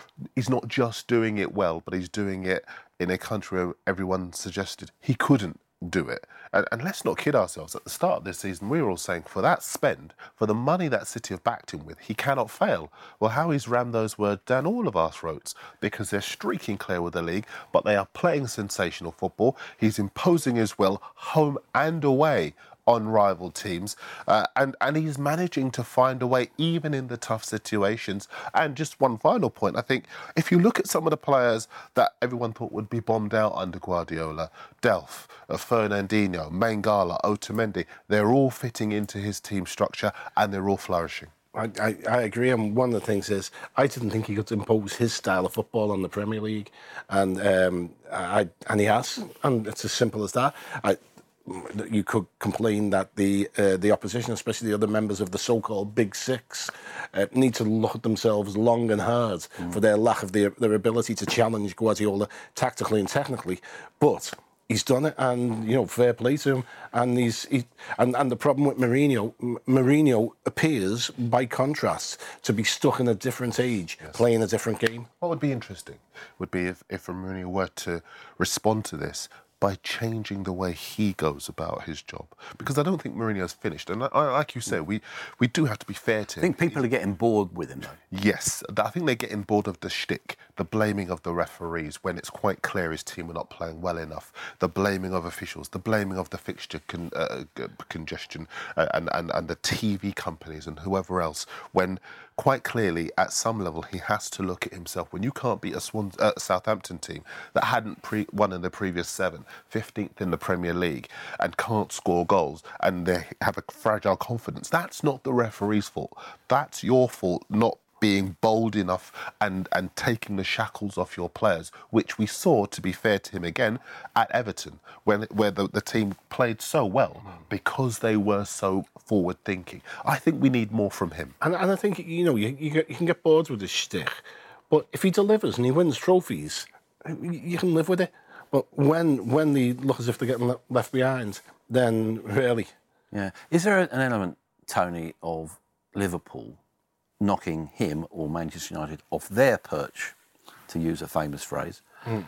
He's not just doing it well, but he's doing it in a country where everyone suggested he couldn't do it. And, and, let's not kid ourselves. At the start of this season, we were all saying for that spend, for the money that City have backed him with, he cannot fail. Well, how he's rammed those words down all of our throats because they're streaking clear with the league, but they are playing sensational football. He's imposing his will home and away on rival teams, uh, and and he's managing to find a way even in the tough situations. And just one final point, I think if you look at some of the players that everyone thought would be bombed out under Guardiola, Delph, uh, Fernandinho, Mangala, Otamendi, they're all fitting into his team structure and they're all flourishing. I, I, I, agree. And one of the things is, I didn't think he could impose his style of football on the Premier League, and um, I and he has, and it's as simple as that. I, you could complain that the uh, the opposition, especially the other members of the so-called Big Six, uh, need to look at themselves long and hard mm. for their lack of their, their ability to challenge Guardiola tactically and technically. But he's done it, and you know, fair play to him. And he's he, and and the problem with Mourinho, Mourinho appears, by contrast, to be stuck in a different age, playing a different game. What would be interesting would be if, if Mourinho were to respond to this by changing the way he goes about his job. Because I don't think Mourinho's finished. And I, I, like you said, we, we do have to be fair to him. I think people are getting bored with him, though. Yes, I think they're getting bored of the shtick, the blaming of the referees when it's quite clear his team are not playing well enough, the blaming of officials, the blaming of the fixture con, uh, congestion, uh, and, and, and the TV companies and whoever else. When quite clearly, at some level, he has to look at himself. When you can't beat a Swan, uh, Southampton team that hadn't pre- won in the previous seven, 15th in the Premier League, and can't score goals, and they have a fragile confidence, that's not the referee's fault. That's your fault, not being bold enough and, and taking the shackles off your players, which we saw, to be fair to him again, at Everton, when where the, the team played so well because they were so forward thinking. I think we need more from him. And, and I think you know you, you, get, you can get bored with his shtick, but if he delivers and he wins trophies, you, you can live with it. But when when they look as if they're getting left behind, then really, Yeah. Is there an element, Tony, of Liverpool knocking him or Manchester United off their perch, to use a famous phrase,